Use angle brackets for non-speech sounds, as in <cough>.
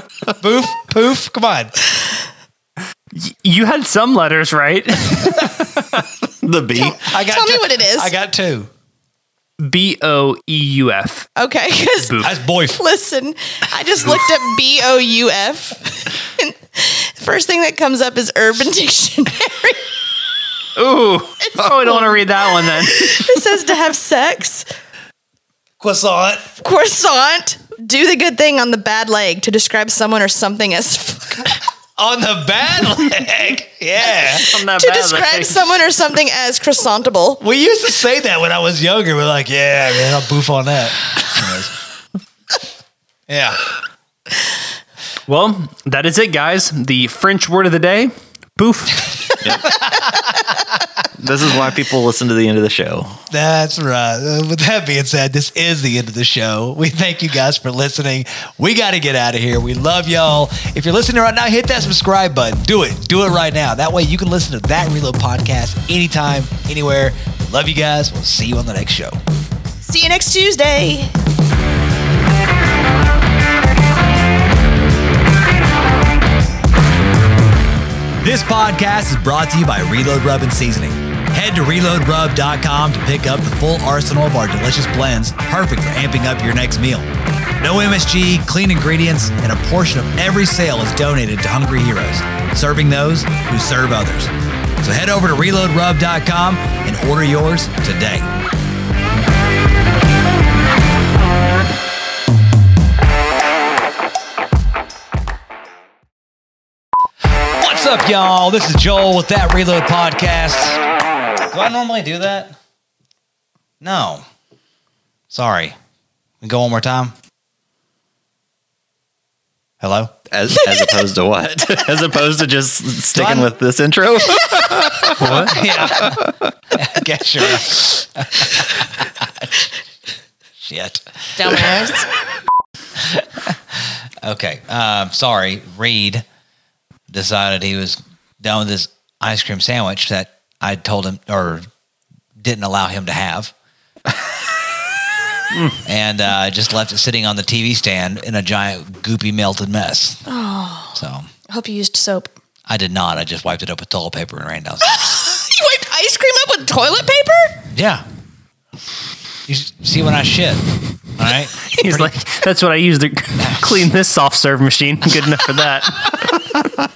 Boof, poof. Come on. You had some letters, right? <laughs> The beat. I got Tell me two. what it is. I got two. B O E U F. okay, <laughs> 'cause Boof. That's boif. listen, I just looked up B O U F. <laughs> And First thing that comes up is Urban <laughs> Dictionary. Ooh. Oh, I don't want to read that one then. <laughs> it says to have sex, Croissant. croissant, do the good thing on the bad leg to describe someone or something as fuck. On the bad <laughs> leg. Yeah. I'm not to bad at describe that. someone or something as croissantable. We used to say that when I was younger. We're like, yeah, man, I'll boof on that. yeah. Well, that is it, guys. The French word of the day. Boof. This is why people listen to the end of the show. That's right. Uh, With that being said, this is the end of the show. We thank you guys for listening. We got to get out of here. We love y'all. If you're listening right now, hit that subscribe button. Do it. Do it right now. That way you can listen to that Reload podcast anytime, anywhere. Love you guys. We'll see you on the next show. See you next Tuesday. This podcast is brought to you by Reload Rub and Seasoning. Head to reloadrub.com to pick up the full arsenal of our delicious blends, perfect for amping up your next meal. No MSG, clean ingredients, and a portion of every sale is donated to hungry heroes, serving those who serve others. So head over to reloadrub.com and order yours today. What's up, y'all? This is Joel with that Reload podcast. Do I normally do that? No. Sorry. We go one more time. Hello. <laughs> As, as opposed to what? <laughs> As opposed to just sticking Done. with <laughs> this intro? yeah. <laughs> okay, sure. <laughs> Shit. Dumbass. Okay. Um, sorry. Reed decided he was done with his ice cream sandwich that I told him or didn't allow him to have. and uh, just left it sitting on the TV stand in a giant goopy melted mess. Oh. So I <laughs> hope you used soap. I did not. I just wiped it up with toilet paper and ran downstairs. You wiped ice cream up with toilet paper? yeah. You s- see when I shit. All right. <laughs> He's like, that's what I use to <laughs> clean this soft serve machine. Good enough for that. <laughs>